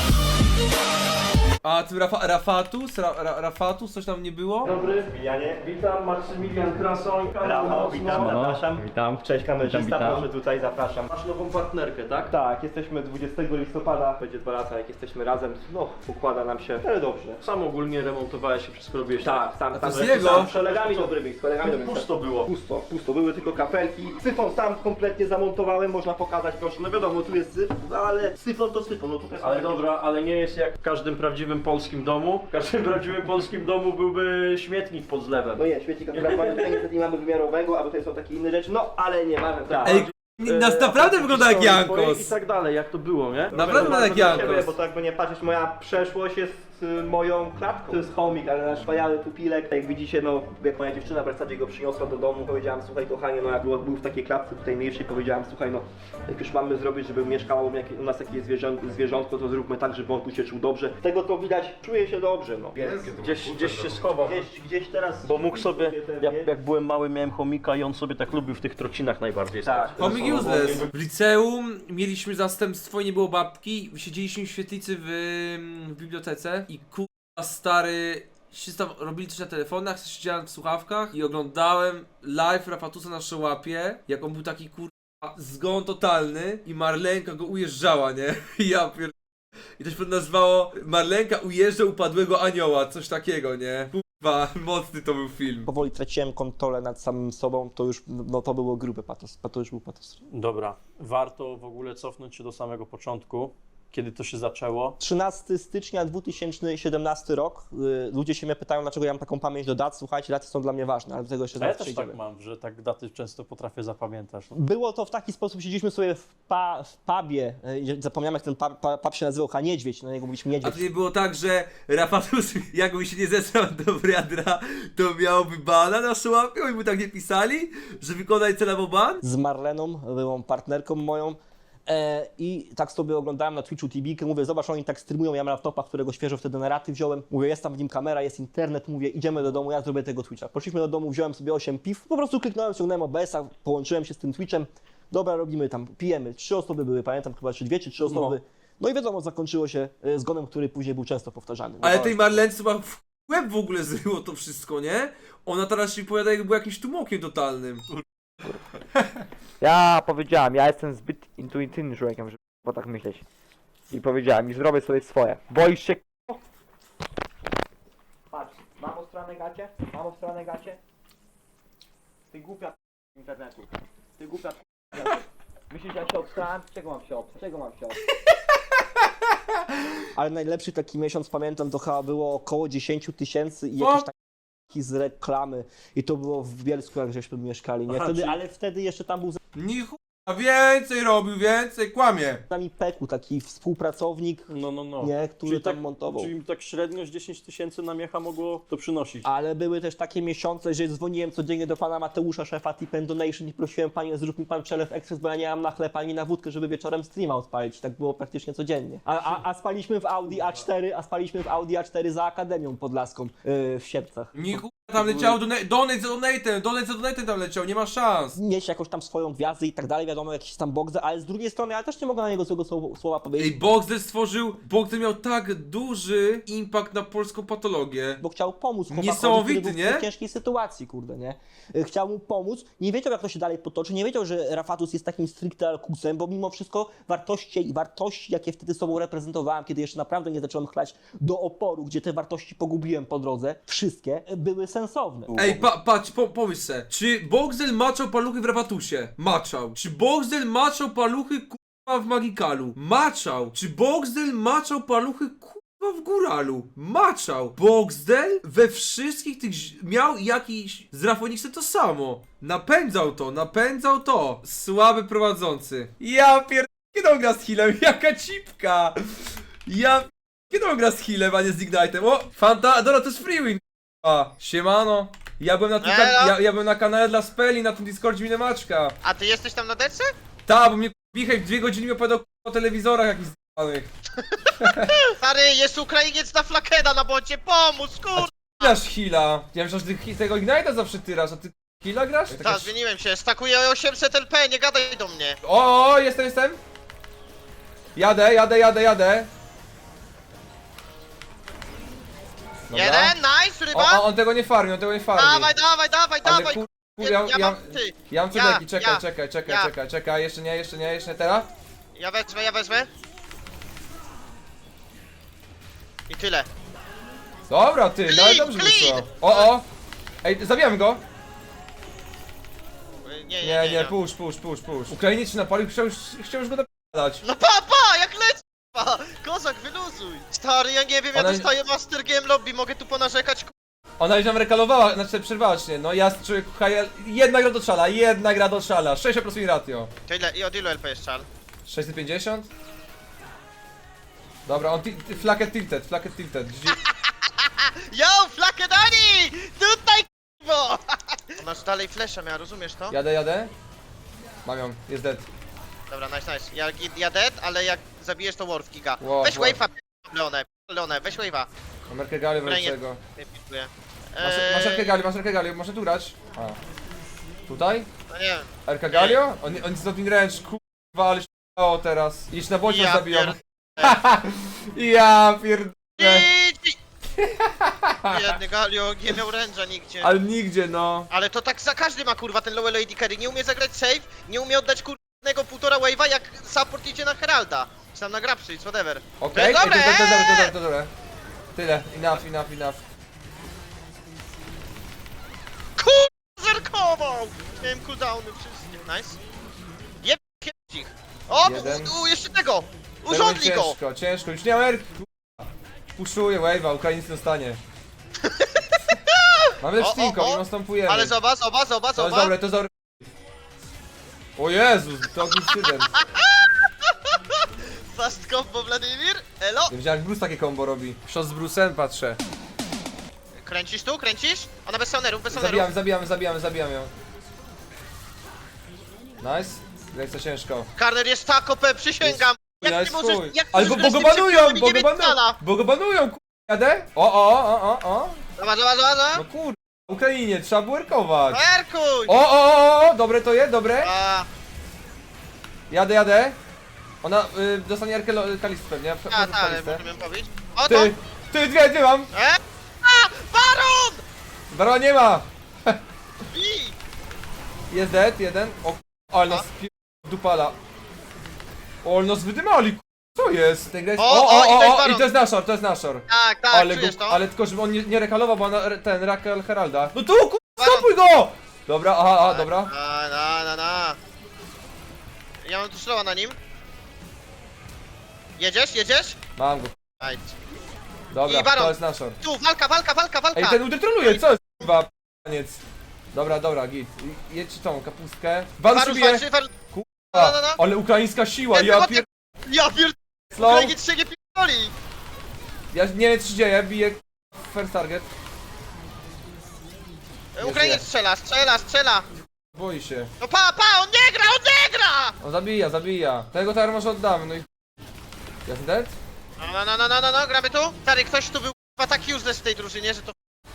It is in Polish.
A tym Rafa, Rafatus? Ra, Ra, Rafatus? Coś tam nie było? Dobry, Janie. Witam, Maksymilian Krasoń. Rafał, witam, zapraszam. Witam. Cześć kamerzysta, proszę tutaj, zapraszam. Masz nową partnerkę, tak? Tak, jesteśmy 20 listopada, będzie dwa lata jak jesteśmy razem. No, układa nam się, ale dobrze. Sam ogólnie remontowałeś się, wszystko robiłeś. Tak, sam, to sam. jest sam, jego. Z kolegami dobrymi, z kolegami dobrymi. Pusto było. Pusto, pusto, były tylko kapelki. Syfon sam kompletnie zamontowałem, można pokazać proszę. No wiadomo, tu jest syf, no ale syfon to syfon, no tutaj są Ale takie- dobra, ale nie jest jak w każdym prawdziwym polskim domu. W każdym prawdziwym polskim domu byłby śmietnik pod zlewem. No nie, świetnie akurat mamy tutaj niestety nie mamy wymiarowego, a tutaj są takie inne rzeczy, no ale nie mamy. Tak. Ej, nas naprawdę wygląda jak I Jankos. tak dalej, jak to było, nie? Naprawdę wygląda jak Jankos. Bo to jakby nie patrzeć, moja przeszłość jest moją klatką. To jest chomik, ale nasz wspaniały pupilek. Jak widzicie, no, jak moja dziewczyna w zasadzie go przyniosła do domu, powiedziałam, słuchaj kochanie, no jak było- był w takiej klatce tutaj mniejszej, powiedziałam, słuchaj, no jak już mamy zrobić, żeby mieszkało u mnie- u nas jakieś zwierzę, zwierzątko, to zróbmy tak, żeby on tu się czuł dobrze. Z tego to widać, czuje się dobrze, no. Więc Gdzieś, gdzieś się schował. gdzieś, gdzieś teraz... Bo mógł sobie, jak, jak byłem mały miałem chomika i on sobie tak lubił w tych trocinach najbardziej Tak. stać. Homik useless. W liceum mieliśmy zastępstwo i nie było babki. Siedzieliśmy w świetlicy w, w bibliotece i kurwa stary się tam robili coś na telefonach, siedziałem w słuchawkach i oglądałem live Rafatusa na Szołapie, jak on był taki kurwa zgon totalny i Marlenka go ujeżdżała, nie? I ja pier... I to się nazywało Marlenka ujeżdża upadłego anioła, coś takiego, nie? Kurwa, mocny to był film. Powoli traciłem kontrolę nad samym sobą, to już, no to było gruby patos, to już był patos. Dobra, warto w ogóle cofnąć się do samego początku, kiedy to się zaczęło. 13 stycznia 2017 rok. Y, Ludzie się mnie pytają, dlaczego ja mam taką pamięć do dat. Słuchajcie, daty są dla mnie ważne, ale do tego jeszcze A ja zaraz też tak mam, że tak daty często potrafię zapamiętać. Było to w taki sposób, siedzieliśmy sobie w, pa, w pubie, y, zapomniałem jak ten pub, pub, pub się nazywał, H Niedźwiedź, na niego mówiliśmy A Niedźwiedź. to nie było tak, że Rafatus jakby się nie zesrał do wiadra, to miałby bana na szołapie? Oni mu tak nie pisali, że wykonaj celowo ban? Z Marleną, byłą partnerką moją. E, I tak sobie oglądałem na Twitchu TV, mówię, zobacz, oni tak streamują, ja mam laptopa, którego świeżo wtedy na raty wziąłem, mówię, jest tam w nim kamera, jest internet, mówię, idziemy do domu, ja zrobię tego Twitcha. Poszliśmy do domu, wziąłem sobie 8 piw, po prostu kliknąłem, ściągnąłem OBS-a, połączyłem się z tym Twitchem, dobra, robimy tam, pijemy, trzy osoby były, pamiętam chyba, czy dwie, czy trzy osoby. No i wiadomo, zakończyło się e, zgonem, który później był często powtarzany. Ale tej Marlence chyba w łeb w ogóle zryło to wszystko, nie? Ona teraz się powiada jakby był jakimś tłumokiem totalnym. Ja powiedziałem, ja jestem zbyt intuicyjnym człowiekiem, żeby po tak myśleć. I powiedziałem, i zrobię sobie swoje. Boisz się k***o? Patrz, mam ostrane gacie, mam ostrane gacie. Ty głupia k***a internetu. Ty głupia k***a Myślisz, że ja się obstrałem? Czego mam się obstrać? Czego mam się obstrać? Ale najlepszy taki miesiąc, pamiętam, to chyba było około 10 tysięcy i jakieś taki z reklamy. I to było w Bielsku, jak żeśmy mieszkali, nie? Aha, Wtedy, czyli- Ale wtedy jeszcze tam był z Chuja, więcej robił, więcej, kłamie. nami Peku, taki współpracownik, No, no, no. nie? Który Czyli tam tak, montował. czyli tak średnio z 10 tysięcy na miecha mogło to przynosić. Ale były też takie miesiące, że dzwoniłem codziennie do pana Mateusza, szefa Tip Donation i prosiłem panie, zrób mi pan przelew ekspres, bo ja nie mam na chleb ani na wódkę, żeby wieczorem streama odpalić. Tak było praktycznie codziennie. A, a, a spaliśmy w Audi A4, a spaliśmy w Audi A4 za Akademią Podlaską yy, w Sierpcach. Ni chuja, tam leciało donate, donate za donatem, donate za donatem tam leciał, nie ma szans. mieć jakąś tam swoją gwiazdę i tak dalej, wiadomo, jakieś tam boxy, ale z drugiej strony, ale też nie mogę na niego złego słowa, słowa powiedzieć, Ej, Boxer stworzył, Boxer miał tak duży impact na polską patologię. bo chciał pomóc chłopakowi, Niesamowity, który był w nie? tej ciężkiej sytuacji, kurde, nie? Y, Chciał mu pomóc, nie wiedział jak to się dalej potoczy, nie wiedział, że Rafatus jest takim stricte alkusem, bo mimo wszystko wartości i wartości, jakie wtedy sobą reprezentowałem, kiedy jeszcze naprawdę nie zacząłem chlać do oporu, gdzie te wartości pogubiłem po drodze, wszystkie y, były Ej, pa, patrz, po, se. Czy Boxel maczał paluchy w Rawatusie? Maczał. Czy Boxel maczał paluchy kurwa w Magikalu? Maczał. Czy Boxel maczał paluchy kurwa w Góralu? Maczał. Boxdel we wszystkich tych miał jakiś z Rafoniksem to samo. Napędzał to, napędzał to. Słaby prowadzący. Ja pier... Kiedy gra z healem? Jaka cipka! Ja... Kiedy gra z healem, a nie z? O! Fanta... Dobra, to jest free win. A, siemano. Ja byłem na tym ja, ja byłem na kanale dla Speli, na tym Discordzie Minemaczka. A ty jesteś tam na derce? Ta, bo mnie Michał dwie godziny mi opowiadał o telewizorach jakichś z***anych. Stary, jest Ukrainiec na flakeda na bocie, pomóż, kur... Grasz heala. Ja myślę, że ty tego Ignite'a zawsze tyrasz, a ty heala grasz? Taka Tak, zmieniłem się, stakuję 800 LP, nie gadaj do mnie. O, o, jestem, jestem. Jadę, jadę, jadę, jadę. Dobra. Jeden, nice, O, ryba. o, on tego nie farmi, on tego nie farmi. Dawaj, dawaj, dawaj, Ale dawaj. kur... Ja, kur- ja, ja ja, mam, ty. ja mam Ja, cudeki, czekaj, ja, czekaj, czekaj, ja. czekaj, czekaj, jeszcze nie, jeszcze nie, jeszcze nie teraz. Ja wezmę, ja wezmę. I tyle. Dobra, ty, Clean, nawet dobrze clean! wyszło. O, o! Ej, zabijamy go! Nie, nie, Nie, nie, push, push, push, push. Ukrainiec się napalił, chciał już, chciał już go napadać. No pa, pa, jak leci, pa. Kozak, Stary, ja nie wiem, ja Ona- dostaję Master Game Lobby, mogę tu ponarzekać. Ona już nam rekalowała, znaczy przerwała się, no ja człowiek Hajel, jedna gra do szala, jedna gra do szala, 6% ratio. To ile, i od ilu LP jest czal? 650? Dobra, on ti- ti- flaket tilted, flaket tilted. GG. Yo, Flakedani! Tutaj k***wo! Masz dalej flesza miała, rozumiesz to? Jadę, jadę. Mam ją, jest dead. Dobra, nice, nice. Ja, ja dead, ale jak zabijesz to Warf giga. Wow, Weź wow. wave'a, Leone, Leone, weź wave'a. Mam Erkę Gali wręczego. Nie pituję. Masz, masz Erkę Eee, Gali, masz Erkę Gali, może tu grać? A. Tutaj? no nie wiem. Erka Galio? On, on jest in range, kurwa, ale o teraz. Idź na bocie Ja zabiją. pier- ja pierdolę. Idź! Biedny Galio, nie miał ręża nigdzie. Ale nigdzie, no. Ale to tak za każdy ma kurwa ten low lady carry. Nie umie zagrać save, nie umie oddać kurwa półtora wave'a jak support idzie na Heralda. Czy tam na grab przyjść, whatever. Okej, To okay. to, to, to, dobre, to, to, Tyle, enough, enough, enough. Kurwa, zerkował! Miałem cooldowny wszystkie, nice. Jeb ich. O, Jeden. u, u, jeszcze tego! Urządli go! Ciężko, ciężko, już nie kurwa. Puszuję wave'a, Ukraińcy dostanie. Mamy O, lepszy o, teamko, o. mimo następujemy. Ale zobacz, zobacz, zobacz, To jest zobacz. dobre, to jest dobre. O Jezus, to incydent. Fast combo Wladimir, elo! Nie wiedziałem jak Bruce takie combo robi. Shot z Bruce'em patrzę. Kręcisz tu, kręcisz? Ona bez sonerów, bez sonerów. Zabijamy, zabijamy, zabijamy, zabijamy ją. Nice. Co ciężko. Karner jest tak OP, przysięgam! Jak Ja ty możesz, jak Ale bo, możesz bo go grać z tym banują, bo go banują, bo go banują, kur... Jadę? O, o, o, o, o. Zobacz, zobacz, zobacz, No kur... Ukrainie, trzeba workować. Perkuj! O, o, o, o, dobre to jest, dobre. A, Jadę, jadę. Ona y, dostanie Erkę Kalist pewnie. a, Kalistę. tak, możemy ją powiedzieć. O to! Ty, ty, dwie, dwie mam. E? A! Baron! Barona nie ma. I! Jest dead, jeden. O, ale nas pi... dupala. O, ale nas wydymali, kur- co jest? Ten gra jest... O, O, o, o, i to jest i to jest naszor, to jest naszor. Tak, tak, ale, czujesz go, to? ale tylko, żeby on nie, nie rekalował, bo ona, ten Rakel Heralda. No tu. Baron. stopuj go! Dobra, aha, aha, dobra. Na, na, na, na. Ja mam tu na nim. Jedziesz, jedziesz? Mam go. Right. Dobra, I Baron. to jest naszor. Tu, walka, walka, walka, walka! Ej, ten udy troluje, co jest, kurwa, koniec. Dobra, dobra, git. Jedź tą kapustkę. Baron Varus szybie. walczy, Varus... A, No, no, no. Ale ukraińska siła, Ten ja pier... Ja pier... Slow. Się nie pierdoli! Ja nie wiem co się dzieje, biję first target. Ukrainiec strzela, strzela, strzela! Boi się. No pa, pa, on nie gra, on nie gra! On zabija, zabija. Tego teraz może oddamy, no i... Jest dead? No, no, no, no, no, no, no, gramy tu? Stary, ktoś tu był chyba tak useless w tej drużynie, że to...